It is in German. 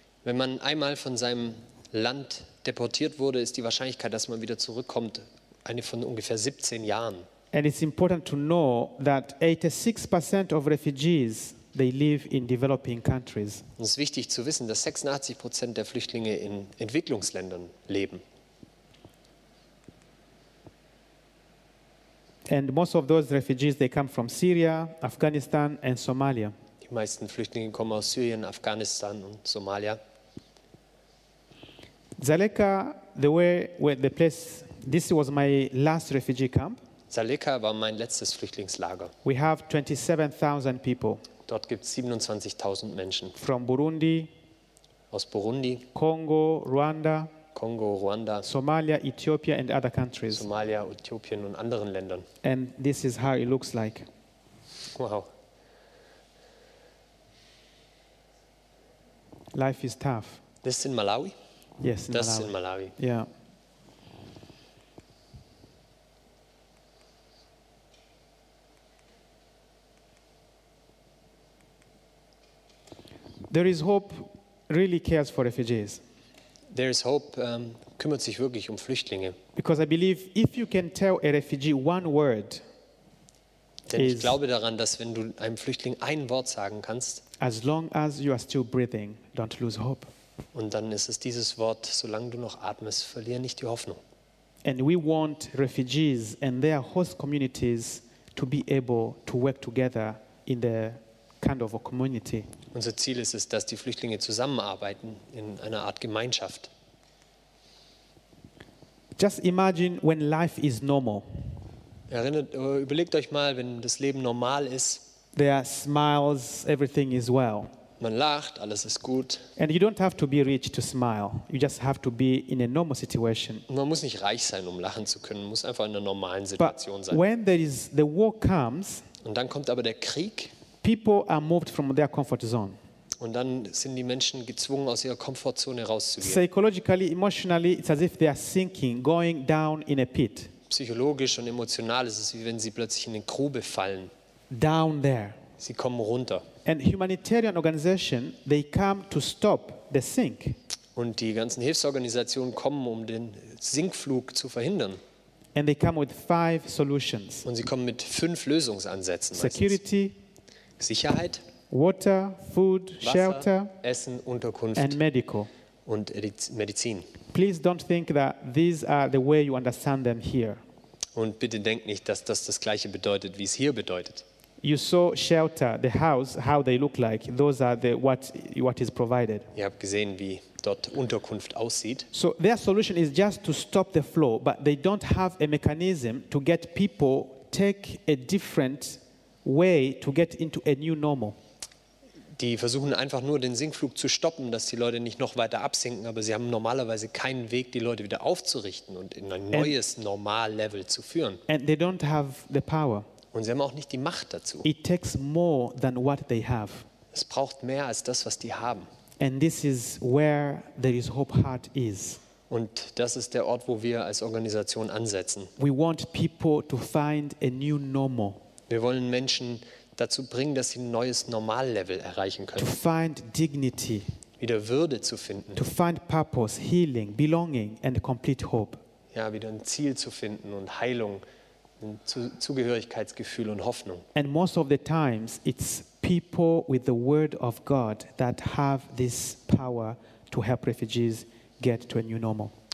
Wenn man einmal von seinem Land deportiert wurde, ist die Wahrscheinlichkeit, dass man wieder zurückkommt, eine von ungefähr 17 Jahren. And it's important to know that 86% of refugees they live in developing countries. Und es ist wichtig zu wissen, dass 86 Prozent der Flüchtlinge in Entwicklungsländern leben. And most of those refugees they come from Syria, Afghanistan and Somalia. Die meisten Flüchtlinge kommen aus Syrien, Afghanistan und Somalia. Zaleka, the way where the place this was my last refugee camp. Saleka war mein letztes Flüchtlingslager. We have 27,000 people Dort gibt es 27.000 Menschen from Burundi, aus Burundi, Congo, Rwanda, Kongo, Ruanda, Somalia, Ethiopia and other countries. Somalia, Äthiopien und anderen Ländern. And this is how it looks like. Wow, Life is tough. das ist in Malawi? Yes, in Das ist in Malawi. Malawi. Yeah. There is hope really cares for refugees There is Hope ähm, kümmert sich wirklich um Flüchtlinge. because I believe if you can tell a refugee one word Denn ich Is- glaube daran, dass wenn du einem Flüchtling ein Wort sagen kannst, as long as you are still breathing don't lose hope und dann ist es dieses Wort, solange du noch atmest, verlier nicht die Hoffnung. and we want refugees and their host communities to be able to work together in the kind of a community Unser Ziel ist es, dass die Flüchtlinge zusammenarbeiten in einer Art Gemeinschaft. just imagine when life is normal Erinnert, äh, überlegt euch mal, wenn das Leben normal ist, There are smiles, everything is well. man lacht, alles ist gut. And you don't have to be rich to smile. You just have to be in a normal situation. Und man muss nicht reich sein, um lachen zu können, man muss einfach in einer normalen But Situation sein. when there is the war comes, Und dann kommt aber der Krieg people are moved from their comfort zone. und dann sind die Menschen gezwungen, aus ihrer Komfortzone rauszugehen. Psychologically, emotionally, it's as if they are sinking, going down in a pit. Psychologisch und emotional ist es, wie wenn sie plötzlich in eine Grube fallen. Down there. Sie kommen runter. And humanitarian organization, they come to stop the sink. Und die ganzen Hilfsorganisationen kommen, um den Sinkflug zu verhindern. And they come with five solutions. Und sie kommen mit fünf Lösungsansätzen. Meistens. Security, Sicherheit, water, food, shelter, Wasser, Essen, Unterkunft and medical. und Ediz- Medizin. Please don't think that these are the way you understand them here. Und bitte denkt nicht, dass das das Gleiche bedeutet, wie es hier bedeutet. You saw shelter, the house, how they look like. Those are the what what is provided. Ihr habt gesehen, wie dort Unterkunft aussieht. So their solution is just to stop the flow, but they don't have a mechanism to get people take a different way to get into a new normal. Die versuchen einfach nur, den Sinkflug zu stoppen, dass die Leute nicht noch weiter absinken, aber sie haben normalerweise keinen Weg, die Leute wieder aufzurichten und in ein neues Normallevel zu führen. And they don't have the power. Und sie haben auch nicht die Macht dazu. It takes more than what they have. Es braucht mehr als das, was die haben. And this is where there is hope heart is. Und das ist der Ort, wo wir als Organisation ansetzen. We want people to find a new normal. Wir wollen Menschen dazu bringen, dass sie ein neues Normallevel erreichen to können, find dignity, wieder Würde zu finden, to find purpose, healing, belonging, and complete hope. ja, wieder ein Ziel zu finden und Heilung, ein zu Zugehörigkeitsgefühl und Hoffnung. And most of the times, it's people with the Word of God that have this power to help refugees get to a new normal.